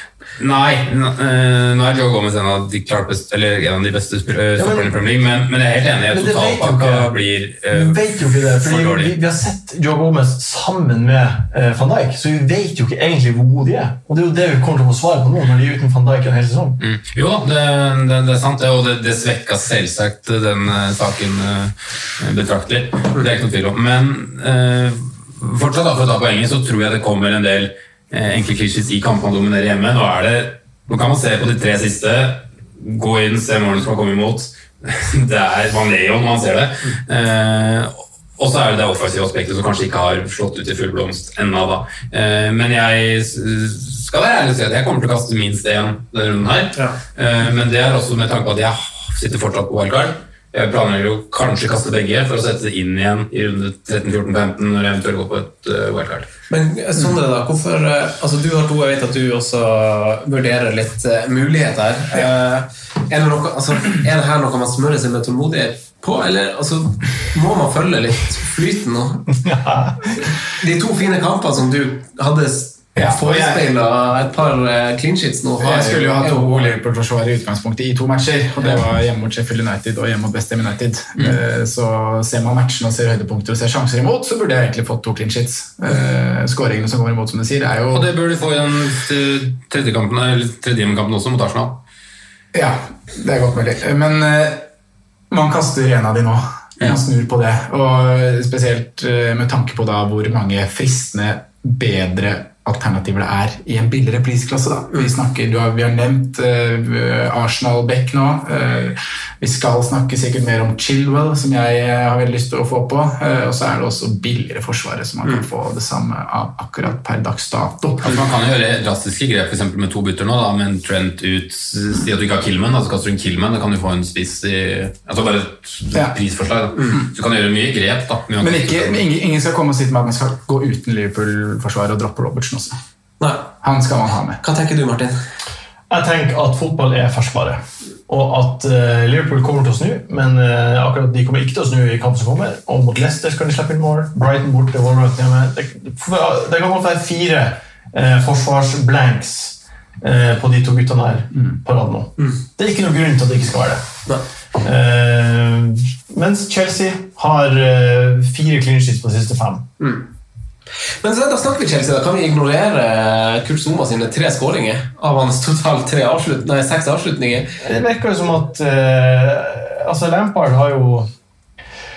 nei, n- eh, nå er Joe Gomez en av de, klart best, eller en av de beste sp- eh, stopperne i Premier League, men, men jeg er helt enig i Men at det vet jo totalpakka ikke. blir eh, Vi vet jo ikke det, fordi for dårlig. vi, vi har sett Joe Gomez sammen med eh, van Dijk, så vi vet jo ikke egentlig hvor gode de er. Og det er jo det vi kommer til å få svar på nå, når de er uten van Dijk en hel sesong. Mm. Jo da, det, det, det er sant, det, og det, det svekka selvsagt den eh, saken eh, betraktelig. Det er ikke noe tvil om. Men eh, fortsatt, da, for å ta poenget, så tror jeg det kommer en del eh, enkle klisjés i kampene man dominerer hjemme. Nå, er det, nå kan man se på de tre siste. Gå inn, se målene som har kommet imot. Det er man ler jo når man ser det. Eh, og så er det det offensive aspektet som kanskje ikke har slått ut i full blomst ennå. da. Eh, Men jeg s- skal være ærlig og si at jeg kommer til å kaste minst én denne runden her. Eh, Men det er også med tanke på at jeg sitter fortsatt på wildcard. Jeg planlegger jo kanskje kaste begge for å sette det inn igjen i runde 13-14-15 når jeg eventuelt går på et eh, wildcard. Men Sondre, da, hvorfor eh, altså Du har to, jeg vet at du også vurderer litt eh, muligheter. Eh, Er det, noe, altså, er det her noe man smører seg med tålmodighet på, eller altså, må man følge litt flyten nå? De to fine kampene som du hadde Ja, og jeg- forespeila et par eh, clean sheets nå har Jeg skulle jo ha er to Liverpool-forsvarere i utgangspunktet i to matcher. Og det var hjemme mot Sheffield United og hjemme mot West Ham United. Mm. Eh, Så ser man matchene og ser høydepunkter og ser sjanser imot, så burde jeg egentlig fått to clean sheets. Eh, Skåringene som kommer imot, som du sier, er jo Og det bør du få i den eh, tredje kampen, eller tredje hjemmekampen også, mot Arsenal. Ja, det er godt mulig. Men eh, man kaster en av de nå. Man snur på det. Og spesielt eh, med tanke på da hvor mange fristende, bedre alternativer det er i en billigere prisklasse. da. Mm. Vi snakker, du har, vi har nevnt eh, Arsenal Beck nå. Eh, vi skal snakke sikkert mer om Chilwell, som jeg eh, har veldig lyst til å få på. Eh, og så er det også billigere forsvarere som Mm. man kan få det samme av akkurat per dags dato. Altså, man kan jo gjøre drastiske grep for eksempel med to bytter nå, da, med en Trent ut. Si at du ikke har Kilman, da, så kaster du en Kilman. Da kan du få en spiss i altså Bare et prisforslag. Da. Så du kan gjøre mye grep. da. med å- Men ikke, men ingen, ingen skal komme og si til meg at man skal gå uten Liverpool-forsvaret og droppe Robertsen også. Han skal man ha med. Hva tenker du, Martin? Jeg tenker at fotball er ferskvare. Og at eh, Liverpool kommer til å snu, men eh, akkurat de kommer ikke til å snu i kampen som kommer. Og mot Leicester skal de slippe inn mål. Brighton borte, Wolverhampton hjemme. Det, for- det kan godt være fire eh, forsvarsblanks eh, på de to guttene her på rad nå. Det er ikke noen grunn til at det ikke skal være det. Eh, mens Chelsea har eh, fire clean sheets på de siste fem. Men så da snakker vi Chelsea, da kan vi ignorere eh, Kurt Zuma sine tre skåringer av hans totalt tre avslut nei, seks avslutninger. Det virker jo som at eh, altså Lampard har jo